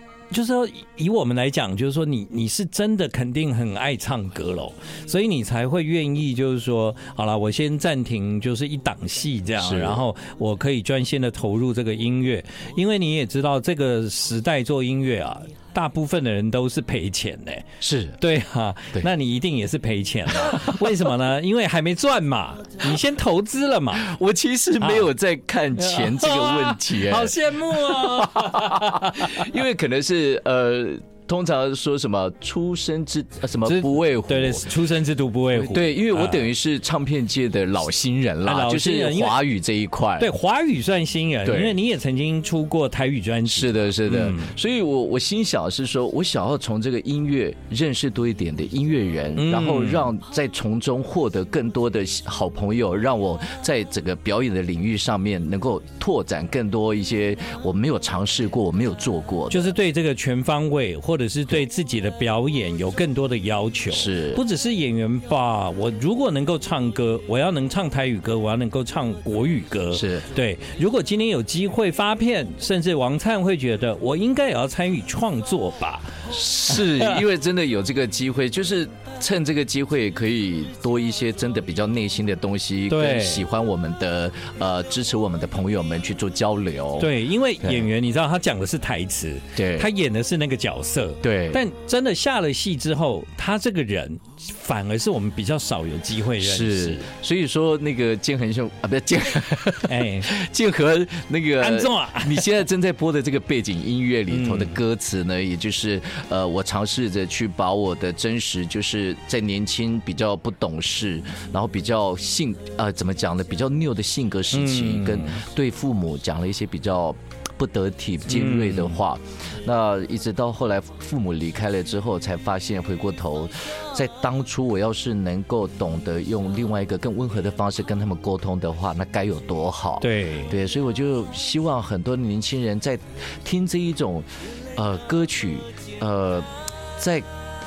就是说，以我们来讲，就是说你你是真的肯定很爱唱歌喽，所以你才会愿意，就是说，好了，我先暂停，就是一档戏这样，是然后我可以专心的投入这个音乐，因为你也知道，这个时代做音乐啊，大部分的人都是赔钱的、是对啊，对那你一定也是赔钱了。 为什么呢？因为还没赚嘛，你先投资了嘛。我其实没有在看钱这个问 题、哎好羡慕哦。 因为可能是呃，通常说什么出生之呃什么之不畏虎，对对，出生之犊不畏虎。对，因为我等啊于是唱片界的老新人啦，啊老就新人是因为华语这一块。对，华语算新人，对因为你也曾经出过台语专辑。是的，是的，嗯所以我我心想是说，我想要从这个音乐认识多一点的音乐人，嗯然后让在从中获得更多的好朋友，让我在整个表演的领域上面能够拓展更多一些我没有尝试过、我没有做过的。就是对这个全方位，或者是对自己的表演有更多的要求，是不只是演员吧？我如果能够唱歌，我要能唱台语歌，我要能够唱国语歌，是对。如果今天有机会发片，甚至王灿会觉得我应该也要参与创作吧？是因为真的有这个机会，就是趁这个机会可以多一些真的比较内心的东西，对跟喜欢我们的呃支持我们的朋友们去做交流。对，因为哦对演员你知道他讲的是台词，对他演的是那个角色，对但真的下了戏之后，他这个人反而是我们比较少有机会认识是。，所以说那个建恒兄啊，不是建 哎，建和那个安总啊， 你现在正在播的这个背景嗯音乐里头的歌词呢，也就是呃，我尝试着去把我的真实，就是是在年轻、比较不懂事，然后比较性呃怎么讲呢，比较拗的性格时期，嗯跟对父母讲了一些比较。不得体、尖锐的话，嗯那一直到后来父母离开了之后，才发现回过头，在当初我要是能够懂得用另外一个更温和的方式跟他们沟通的话，那该有多好。对对，所以我就希望很多年轻人在听这一种呃歌曲，呃，在